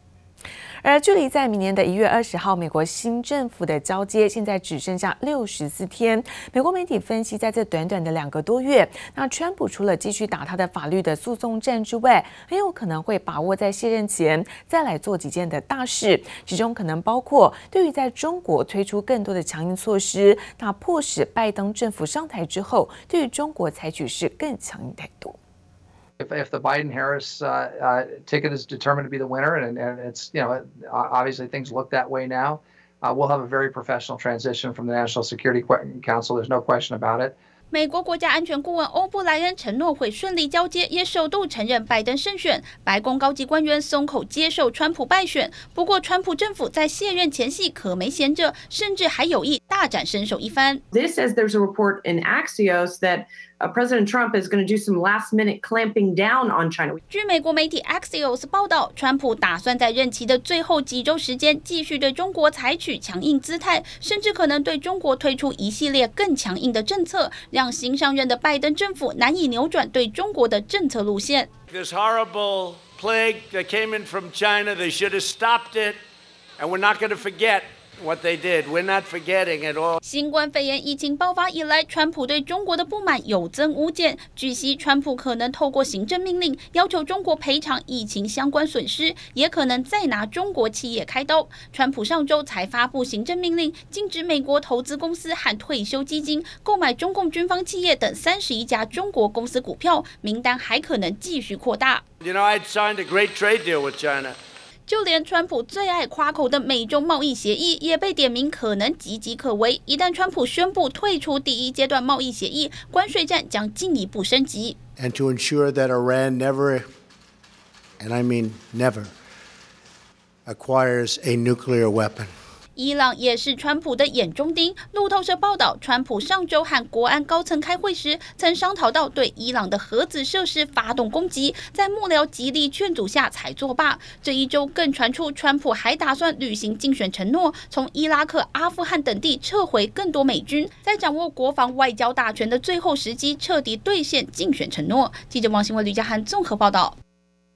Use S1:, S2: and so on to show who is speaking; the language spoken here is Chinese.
S1: 而距离在明年的一月二十号，美国新政府的交接，现在只剩下六十四天。美国媒体分析，在这短短的两个多月，那川普除了继续打他的法律的诉讼战之外，很有可能会把握在卸任前再来做几件的大事，其中可能包括对于在中国推出更多的强硬措施，那迫使拜登政府上台之后，对于中国采取是更强硬态度。
S2: if, if the Biden Harris uh, uh, ticket is determined to be the winner, and, and it's, you know, obviously things look that way now, uh, we'll have a very professional transition from the National Security Council. There's no question about it.
S3: 美国国家安全顾问欧布莱恩承诺会顺利交接，也首度承认拜登胜选。白宫高级官员松口接受川普败选，不过川普政府在卸任前夕可没闲着，甚至还有意大展身手一番。
S4: This, as there's a report in Axios that President Trump is going to do some last-minute clamping down on China。
S3: 据美国媒体 Axios 报道，川普打算在任期的最后几周时间，继续对中国采取强硬姿态，甚至可能对中国推出一系列更强硬的政策，让新上任的拜登政府难以扭转对中国的政策路线。
S5: This horrible plague that came in from China, they should have stopped it, and we're not going to forget. What they did, we're not forgetting it all.
S3: 新冠肺炎疫情爆发以来，川普对中国的不满有增无减。据悉，川普可能透过行政命令要求中国赔偿疫情相关损失，也可能再拿中国企业开刀。川普上周才发布行政命令，禁止美国投资公司和退休基金购买中共军方企业等三十一家中国公司股票，名单还可能继续扩大。
S5: You know, I'd signed a great trade deal with China.
S3: 就连川普最爱夸口的美中贸易协议也被点名可能岌岌可危。一旦川普宣布退出第一阶段贸易协议，关税战将进一步升级。
S6: And to ensure that Iran never, and I mean never, acquires a nuclear weapon.
S3: 伊朗也是川普的眼中钉。路透社报道，川普上周和国安高层开会时，曾商讨到对伊朗的核子设施发动攻击，在幕僚极力劝阻下才作罢。这一周更传出，川普还打算履行竞选承诺，从伊拉克、阿富汗等地撤回更多美军，在掌握国防外交大权的最后时机，彻底兑现竞选承诺。记者王新伟、吕家涵综合报道。